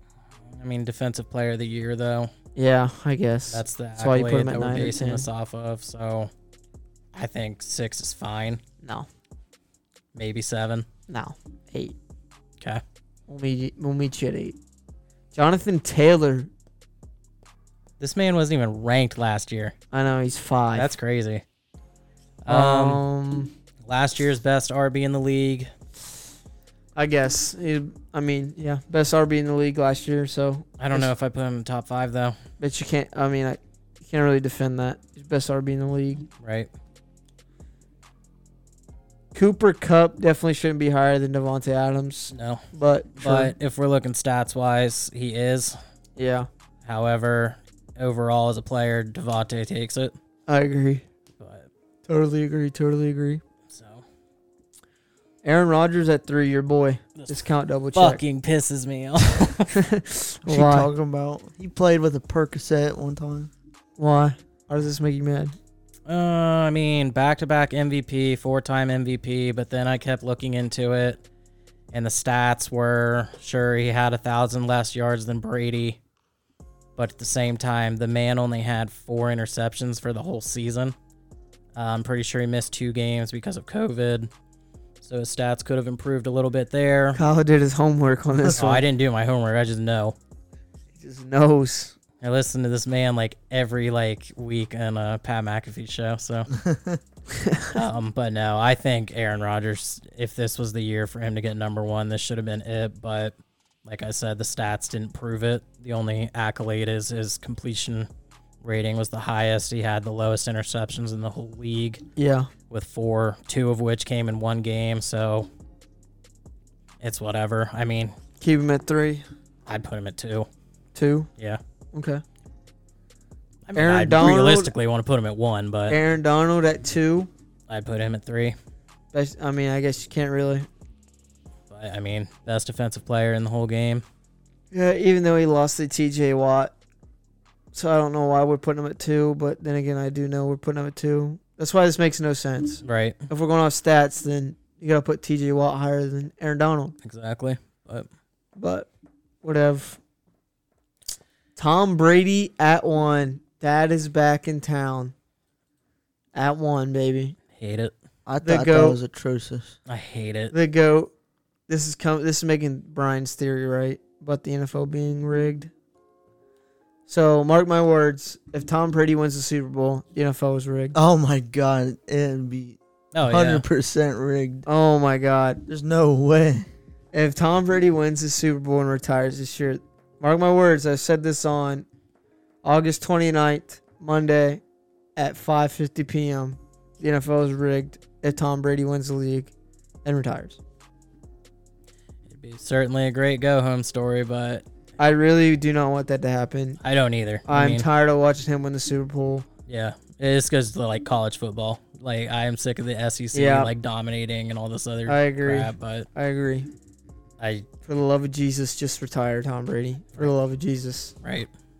I mean, defensive player of the year though. Yeah, I guess. That's the That's why you accolade put him at that nine we're or basing 10. this off of. So I think six is fine. no, Maybe seven. no. Eight. Okay. We'll meet we'll meet you at eight. Jonathan Taylor. This man wasn't even ranked last year. I know he's five. That's crazy. Um, um, last year's best RB in the league. I guess. He- I mean, yeah, best RB in the league last year, so I don't know if I put him in top five though. but you can't I mean I you can't really defend that. He's best RB in the league. Right. Cooper Cup definitely shouldn't be higher than Devonte Adams, No. but sure. But if we're looking stats wise, he is. yeah, However, overall as a player, Devontae takes it. I agree. But Totally agree. Totally agree. so Aaron Rodgers at three, your boy. this Discount double check. fucking pisses me off. What you Why? talking about? He played with a Percocet one time. Why? How does this make you mad? Uh, I mean, back to back MVP, four time MVP, but then I kept looking into it, and the stats were sure he had a thousand less yards than Brady, but at the same time, the man only had four interceptions for the whole season. Uh, I'm pretty sure he missed two games because of COVID, so his stats could have improved a little bit there. Kyle did his homework on this Oh, I one. didn't do my homework. I just know. He just knows. I listen to this man like every like week on a Pat McAfee show. So, um, but no, I think Aaron Rodgers. If this was the year for him to get number one, this should have been it. But like I said, the stats didn't prove it. The only accolade is his completion rating was the highest. He had the lowest interceptions in the whole league Yeah. with four, two of which came in one game. So it's whatever. I mean, Keep him at three, I'd put him at two. two. Yeah. Okay. I mean, Aaron I Donald- realistically want to put him at one, but Aaron Donald at two. I'd put him at three. Best, I mean, I guess you can't really. But, I mean, best defensive player in the whole game. Yeah, even though he lost to T.J. Watt, so I don't know why we're putting him at two. But then again, I do know we're putting him at two. That's why this makes no sense. Right. If we're going off stats, then you gotta put T.J. Watt higher than Aaron Donald. Exactly. but whatever. Tom Brady at one. Dad is back in town. At one, baby. Hate it. I The thought goat. that was atrocious. I hate it. The goat. This is com- This is making Brian's theory right about the NFL being rigged. So mark my words. If Tom Brady wins the Super Bowl, the NFL is rigged. Oh my god, it'd be Oh, yeah. hundred percent rigged. Oh my God. There's no way. If Tom Brady wins the Super Bowl and retires this year, mark my words, I said this on August 29th, Monday at 5:50 p.m. The NFL is rigged if Tom Brady wins the league and retires. It'd be certainly a great go home story, but I really do not want that to happen. I don't either. I I'm mean, tired of watching him win the Super Bowl. yeah. It just goes to like college football. Like, I am sick of the SEC Yeah. like dominating and all this other I agree. crap, but I agree. I, For the love of Jesus, just retire Tom Brady. For the love of Jesus. right.